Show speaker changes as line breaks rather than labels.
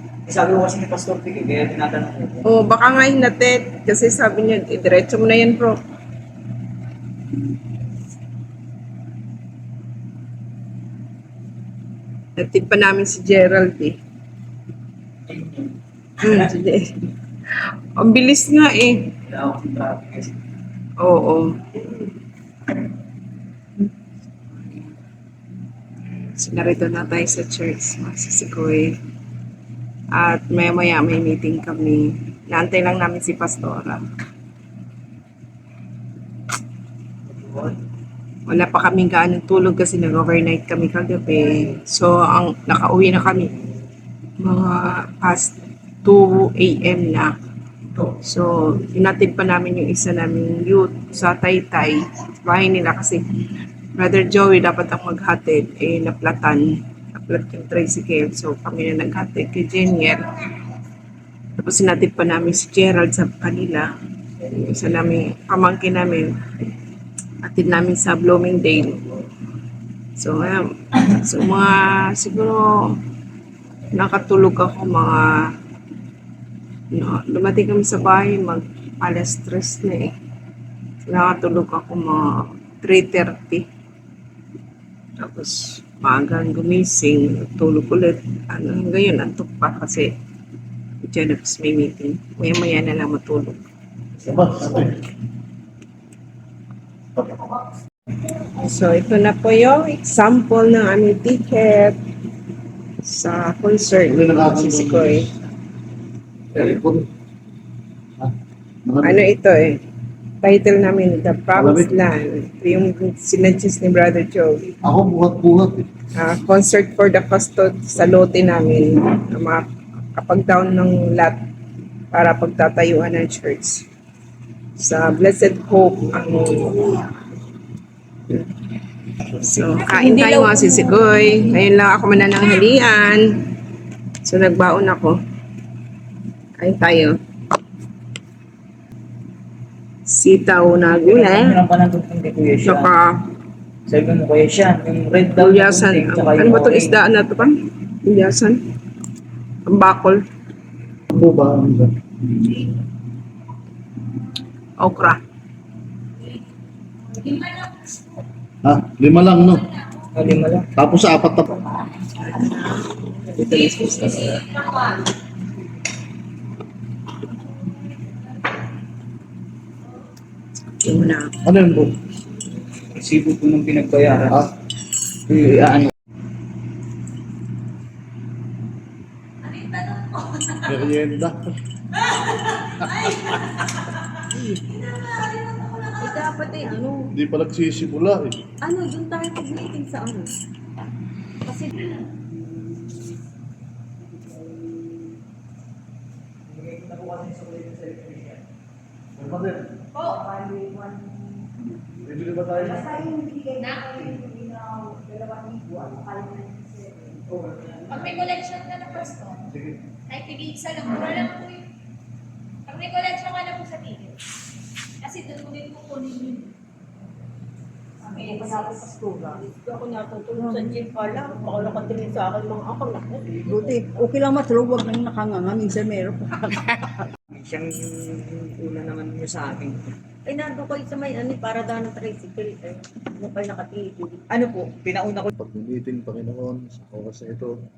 Eh, sabi ko kasi ni Pastor eh, kaya tinatanong ko.
O, baka nga hinatid. Kasi sabi niya, idiretso mo na yan, bro. Natid pa namin si Gerald eh. Hmm, si Gerald. Ang bilis nga eh. Oo. So, narito na tayo sa church, mga sisikoy. At maya maya may meeting kami. Naantay lang namin si Pastora. Wala pa kaming gaanong tulog kasi nag-overnight kami kagabi. So, ang nakauwi na kami mga past 2 a.m. na. So, hinatid pa namin yung isa naming youth sa Taytay. Bahay nila kasi Brother Joey dapat ang maghatid. Eh, naplatan. Naplat yung tricycle. So, kami na naghatid kay Jenier. Tapos sinatid pa namin si Gerald sa kanila. Yung isa namin, pamangkin namin. Atid namin sa Bloomingdale. So, ayan. So, mga siguro nakatulog ako mga no, dumating kami sa bahay mag alas stress na eh. Nakatulog ako mga 3.30. Tapos maagang gumising, tulog ulit. Ano, hanggang yun, antok pa kasi dyan tapos may meeting. Maya maya na lang matulog. So, ito na po yung example ng aming ticket sa concert ni Sisikoy.
Telepon.
Ano ito eh? title namin, The Promised Land. Ito yung sinadjust ni Brother Joe.
Ako buhat-buhat eh.
Ah, concert for the custod sa lote namin. Na makapag-down ng lot para pagtatayuan ng church. Sa Blessed Hope ang So, kain tayo mga sisikoy. Ngayon lang ako manananghalian. So, nagbaon ako. Kain tayo. Sitaw na gulay.
Ano pa nang tutong kay Kuya Sean?
Saka,
Sabi mo Kuya Sean, yung red daw. Yung tsaka
Ano ba itong isdaan na ito pa? Gulyasan. Ang bakol.
Ano ba?
Okra.
Ha? Lima lang, no?
Oh, lima lang.
Tapos sa apat na pa.
Ito is mo na.
Ano yun, bro?
Resibo po nung pinagbayaran.
Ha?
Eh, ano?
Merienda.
Eh, dapat eh, ano,
Hindi pa nagsisimula eh.
ano, doon tayo mag-meeting sa ano. Kasi,
Ano ba din? Bibili ba tayo?
Pag may collection ka na first to,
Sige.
kahit tig-isa lang, mura lang po yun. Pag may collection ka na po sa ticket, kasi doon mo din kukunin yun. Okay,
pastura. Hindi ako natutulog sa gym pala. Baka nakatingin sa akin mga naku. Buti, okay lang matulog, wag nang nakanganga. Minsan meron pa.
Siyang una naman niya sa akin.
Ay, nando kayo sa may ano, para daw ng tricycle. Eh. Ano kayo nakatigil.
Ano po, pinauna ko
Pag-meeting, Panginoon, sa oras na ito,